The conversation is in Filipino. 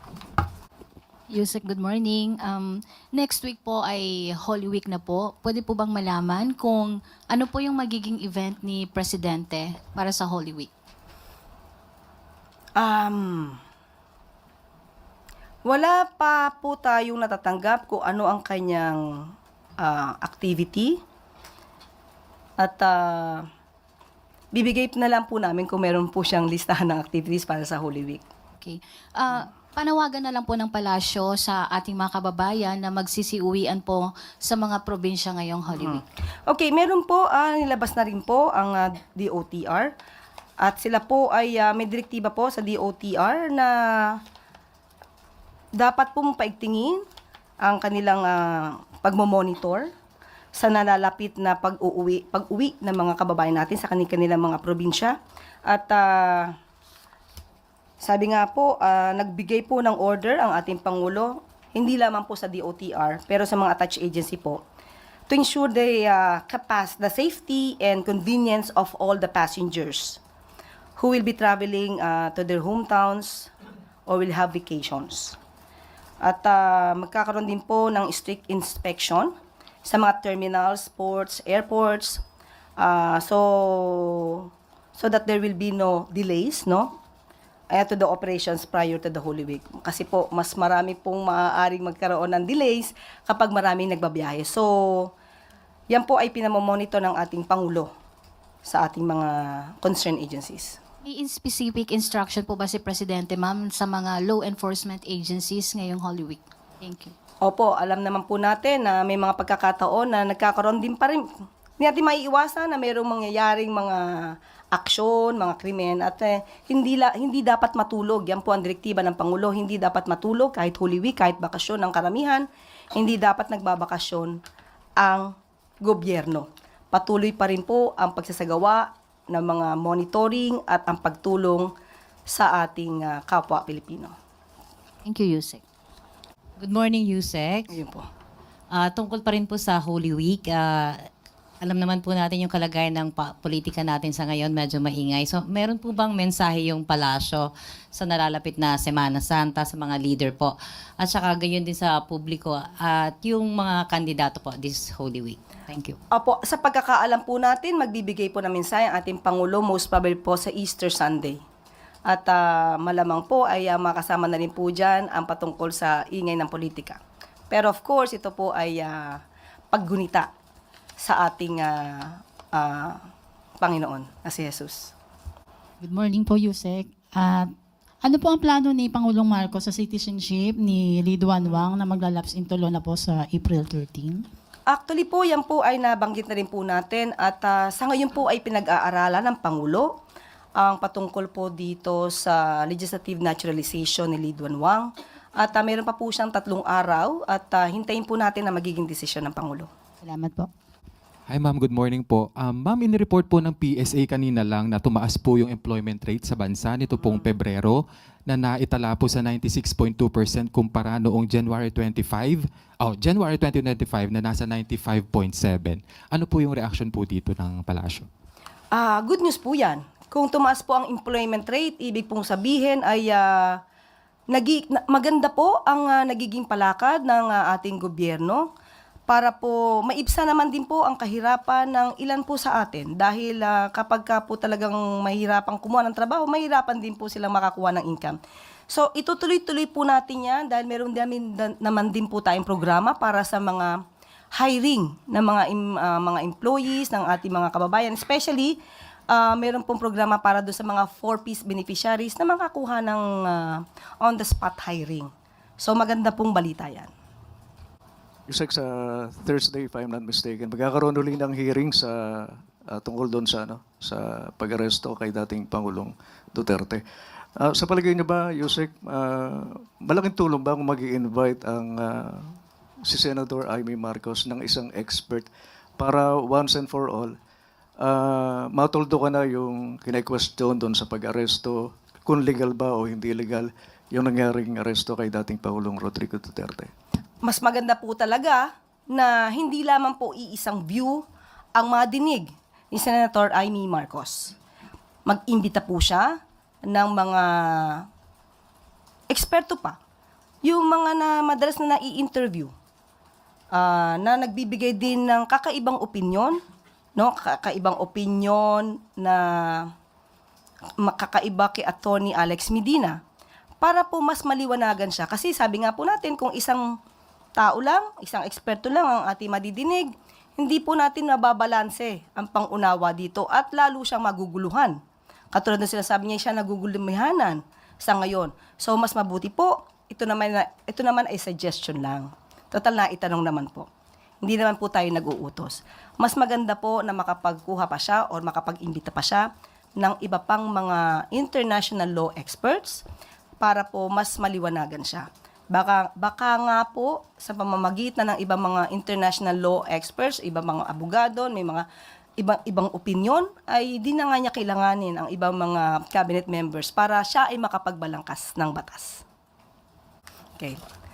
Yusek, good morning. Um, next week po ay Holy Week na po. Pwede po bang malaman kung ano po yung magiging event ni Presidente para sa Holy Week? Um, wala pa po tayong natatanggap kung ano ang kanyang ah, activity. At ah, bibigay na lang po namin kung meron po siyang listahan ng activities para sa Holy Week. Okay. Ah, panawagan na lang po ng palasyo sa ating mga kababayan na magsisiuwian po sa mga probinsya ngayong Holy Week. Okay, meron po, ah, nilabas na rin po ang ah, DOTR. At sila po ay ah, may direktiba po sa DOTR na dapat pong paigtingin ang kanilang ah, pagmomonitor sa nalalapit na pag-uwi, pag-uwi ng mga kababayan natin sa kanilang mga probinsya. At ah, sabi nga po, ah, nagbigay po ng order ang ating Pangulo, hindi lamang po sa DOTR, pero sa mga attached agency po, to ensure the uh, capac- the safety and convenience of all the passengers who will be traveling uh, to their hometowns or will have vacations. At uh, magkakaroon din po ng strict inspection sa mga terminals, ports, airports. Uh, so so that there will be no delays, no? eh, to the operations prior to the Holy Week. Kasi po, mas marami pong maaaring magkaroon ng delays kapag maraming nagbabiyahe. So, yan po ay pinamomonitor ng ating Pangulo sa ating mga concerned agencies. May in specific instruction po ba si Presidente, ma'am, sa mga law enforcement agencies ngayong Holy Week? Thank you. Opo, alam naman po natin na may mga pagkakataon na nagkakaroon din pa rin. Hindi natin maiiwasan na mayroong mangyayaring mga aksyon, mga krimen at eh, hindi la, hindi dapat matulog. Yan po ang direktiba ng Pangulo, hindi dapat matulog kahit Holy Week, kahit bakasyon ng karamihan, hindi dapat nagbabakasyon ang gobyerno. Patuloy pa rin po ang pagsasagawa ng mga monitoring at ang pagtulong sa ating ah, kapwa Pilipino. Thank you, Yusek. Good morning, Yusek. Ayun po. Ah, tungkol pa rin po sa Holy Week, ah, alam naman po natin yung kalagayan ng politika natin sa ngayon, medyo maingay. So, meron po bang mensahe yung palasyo sa nalalapit na Semana Santa sa mga leader po? At saka gayon din sa publiko at yung mga kandidato po this Holy Week. Thank you. Opo, sa pagkakaalam po natin, magbibigay po ng mensahe ang ating Pangulo most probably po sa Easter Sunday. At ah, malamang po ay ah, makasama na rin po dyan ang patungkol sa ingay ng politika. Pero of course, ito po ay ah, paggunita sa ating ah, ah, Panginoon na si Jesus. Good morning po, Yusek. At ano po ang plano ni Pangulong Marcos sa citizenship ni Liduan Wang na maglalapse in tulo na po sa April 13? Actually po, yan po ay nabanggit na rin po natin at ah, sa ngayon po ay pinag-aaralan ng Pangulo ang patungkol po dito sa legislative naturalization ni Lee Duan Wang. At ah, meron pa po siyang tatlong araw at ah, hintayin po natin na magiging desisyon ng Pangulo. Salamat po. Hi ma'am, good morning po. Um, ma'am, in-report po ng PSA kanina lang na tumaas po yung employment rate sa bansa nito pong Pebrero na naitala po sa 96.2% kumpara noong January 25, oh, January 2025 na nasa 95.7. Ano po yung reaction po dito ng palasyo? Ah, good news po 'yan. Kung tumaas po ang employment rate, ibig pong sabihin ay ah, nagi, na- maganda po ang ah, nagiging palakad ng ah, ating gobyerno para po maibsa naman din po ang kahirapan ng ilan po sa atin dahil ah, kapag ka po talagang mahirapang kumuha ng trabaho, mahirapan din po silang makakuha ng income. So itutuloy-tuloy po natin yan dahil meron din, naman din po tayong programa para sa mga hiring ng mga ah, mga employees ng ating mga kababayan especially ah, meron pong programa para do sa mga four-piece beneficiaries na makakuha ng ah, on-the-spot hiring. So maganda pong balita yan. Yusek, sa Thursday, if I'm not mistaken, magkakaroon ulit ng hearing sa ah, tungkol doon sa ano sa pag-aresto kay dating Pangulong Duterte. Ah, sa palagay niyo ba, Yusek, ah, malaking tulong ba kung mag invite ang ah, si Senator Amy Marcos ng isang expert para once and for all ah, matuldo ka na yung kine-question doon sa pag-aresto, kung legal ba o hindi legal yung nangyaring aresto kay dating Pangulong Rodrigo Duterte. Mas maganda po talaga na hindi lamang po iisang view ang madinig ni Senator Amy Marcos. Mag-imbita po siya ng mga eksperto pa. Yung mga na madalas na nai-interview ah, na nagbibigay din ng kakaibang opinyon, no? Kakaibang opinyon na makakaiba kay Attorney Alex Medina para po mas maliwanagan siya. Kasi sabi nga po natin, kung isang tao lang, isang eksperto lang ang ating madidinig, hindi po natin nababalanse ang pangunawa dito at lalo siyang maguguluhan. Katulad na sinasabi niya, siya nagugulumihanan sa ngayon. So, mas mabuti po, ito naman, na- ito naman ay suggestion lang. Total na itanong naman po. Hindi naman po tayo nag-uutos. Mas maganda po na makapagkuha pa siya or makapag-imbita pa siya ng iba pang mga international law experts para po mas maliwanagan siya. Baka, baka nga po sa pamamagitan ng ibang mga international law experts, ibang mga abogado, may mga ibang ibang opinion ay di na nga niya kailanganin ang ibang mga cabinet members para siya ay makapagbalangkas ng batas. Okay.